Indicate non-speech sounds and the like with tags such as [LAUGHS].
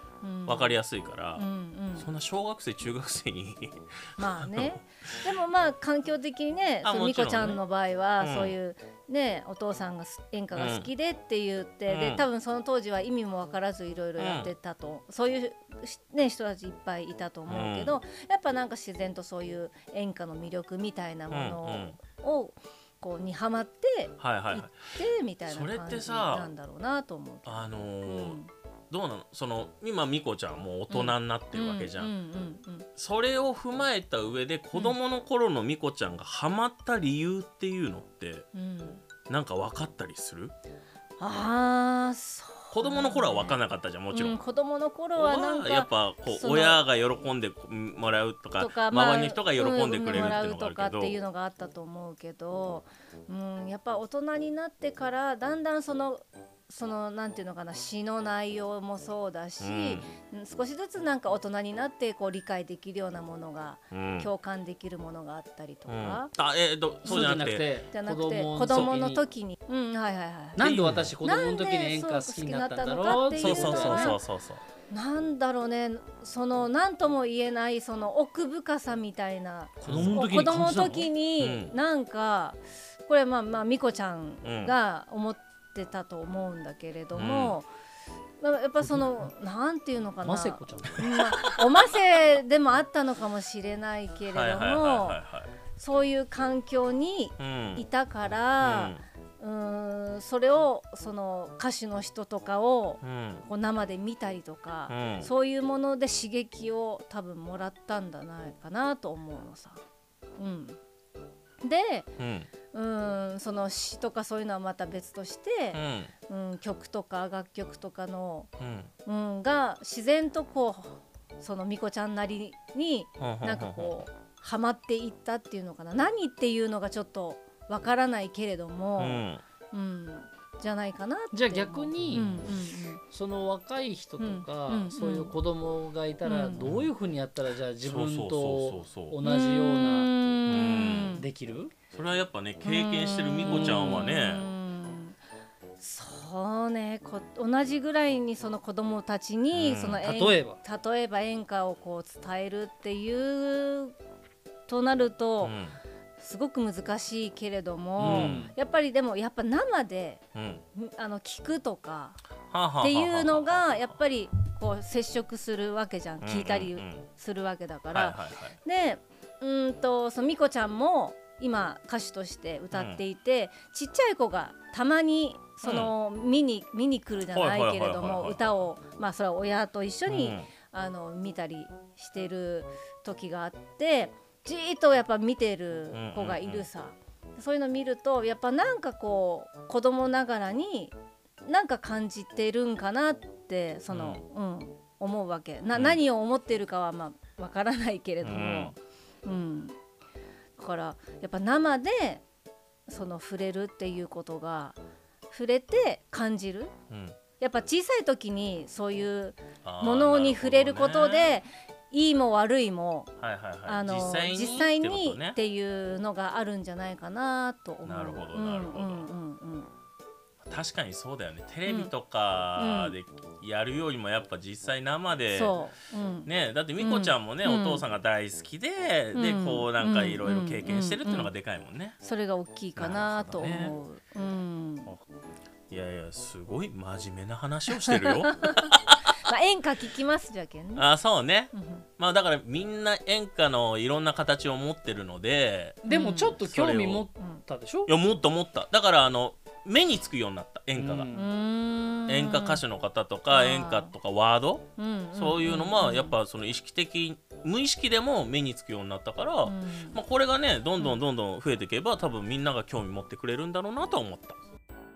わかりやすいから、うんうんそんな小学生中学生にまあ [LAUGHS] ねでもまあ環境的にねあそのもみちろこんねちゃんの場合は、うんそういうねお父さんがす演歌が好きでって言って、うんで多分その当時は意味も分からずいろいろやってたと、そういうし、ね、人たちいっぱいいたと思うけど、やっぱなんか自然とそういう演歌の魅力みたいなものを、こうにはまってはいはいはいでみたいそなれっ感てじさなんだろうなと思うけど。あのうーんどうなのその今ミコちゃんはもう大人になってるわけじゃん、うんうんうんうんそれを踏まえた上で子供の頃のミコちゃんがハマった理由っていうのってうんなんか分かったりするああそう子供の頃は分かんなかったじゃんもちろん、うこ子供の頃こはなんかやっぱこうその親が喜んでもらうとかとか、まあ、周りの人が喜んでくれるっていうのがあうん産んでもらうとかるっけど、ていうのがあったと思うけど、うん、やっぱ大人になってからだんだんそのそのなんていうのかな詩の内容もそうだし、うん少しずつなんか大人になってこう理解できるようなものが、うんうん共感できるものがあったりとか、あえー、とそうじゃなくててじゃなくて子の時に供の時に、うん、はいはいはい。なんで私子供の時に演歌好きになったんだろうっていそううそうそうそううそうそうなんだろうねその何とも言えないその奥深さみたいな子供の子時に感供のじたの時にうんなんか、これまあまあみこちゃんが思ってたと思うんだけれども、まあやっぱそのなんていうのかなませこちゃんまあおませでもあったのかもしれないけれはいどはいはいはもいはいそういう環境にうんいたかうらん、うーんそれをその歌手の人とかをうんこう生で見たりとか、うんそういうもので刺激を多分もらったんじゃないかなと思うのさ。うん、でうんうーんその詩とかそういうのはまた別としうて、んうん曲とか楽曲とかの、うんうん、が自然とこうそのみこちゃんなりになんかこうハマっていったっていうのかな何っていうのがちょっとわからないけれどうも、んうんじゃないかなって思うじゃあ逆うんに、うんうんその若い人とか、うんうんそういう子供がいたら、うんどういうふうにやったらじゃあ自分そうとそうそうそう同じようなうんできるそれはやっぱね経験してるみこちゃんはねうんそうねこ同じぐらいにその子供たちに、うんその演例えば例えば演歌をこう伝えるっていうとなるうと、んすごく難しいけれどうも、んやっぱりでもやっぱ生でうんんあの聞くとかはあはあはあはあっていうのがやっぱりこう接触するわけじゃんうん聞いたうんうりんするわけだかはいら。はいはいでうーんとそのみこちゃんも今歌手として歌っていて、ちっちゃい子がたまにその、見に見に来るじゃないけれどはいはいはいはいもはい歌をまあそれは親と一緒に、うんあの見たりしてる時があってじーっとやっぱ見てる子がいるさ、そういうの見るとやっぱなんかこう子供ながらになんか感じてるんかなってその、うん思うわけな、うん何を思ってるかはまあわからないけれども、うんだからやっぱ生でその触れるっていうことが触れて感じるうんやっぱ小さい時にそういうあーものに触れることなで、いいも悪いも、ほどねはいはいはいあの実際実際ににっってこていうのがあるんじゃないかなと思う。なるほどうんなるほどうんうんうん確かにそうだよねテレビとかでやるよりもやっぱ実際生で、そう、うんねだってみこちゃんもね、うんお父さんが大好きで、でうんこうなんかいろいろ経験してるっていうのがでかいもんね、それが大きいかなとなる思う、うんまいやいやすごい真面目な話をしてる [LAUGHS] よあ演歌聞きますじゃけんねあそうねうんまあだからみんな演歌のいろんな形を持ってるのででもちょっと興味持っうんたでしょいやもっともっとだからあの目につくようになった演歌が、ううんん演歌歌手の方とあかー演歌とかワードうんそういうのもやっぱその意識的無意識でも目につくようになったから、うんまあ、これがねどんどんどんどん増えていけば多分みんなが興味持ってくれるんだろうなとは思った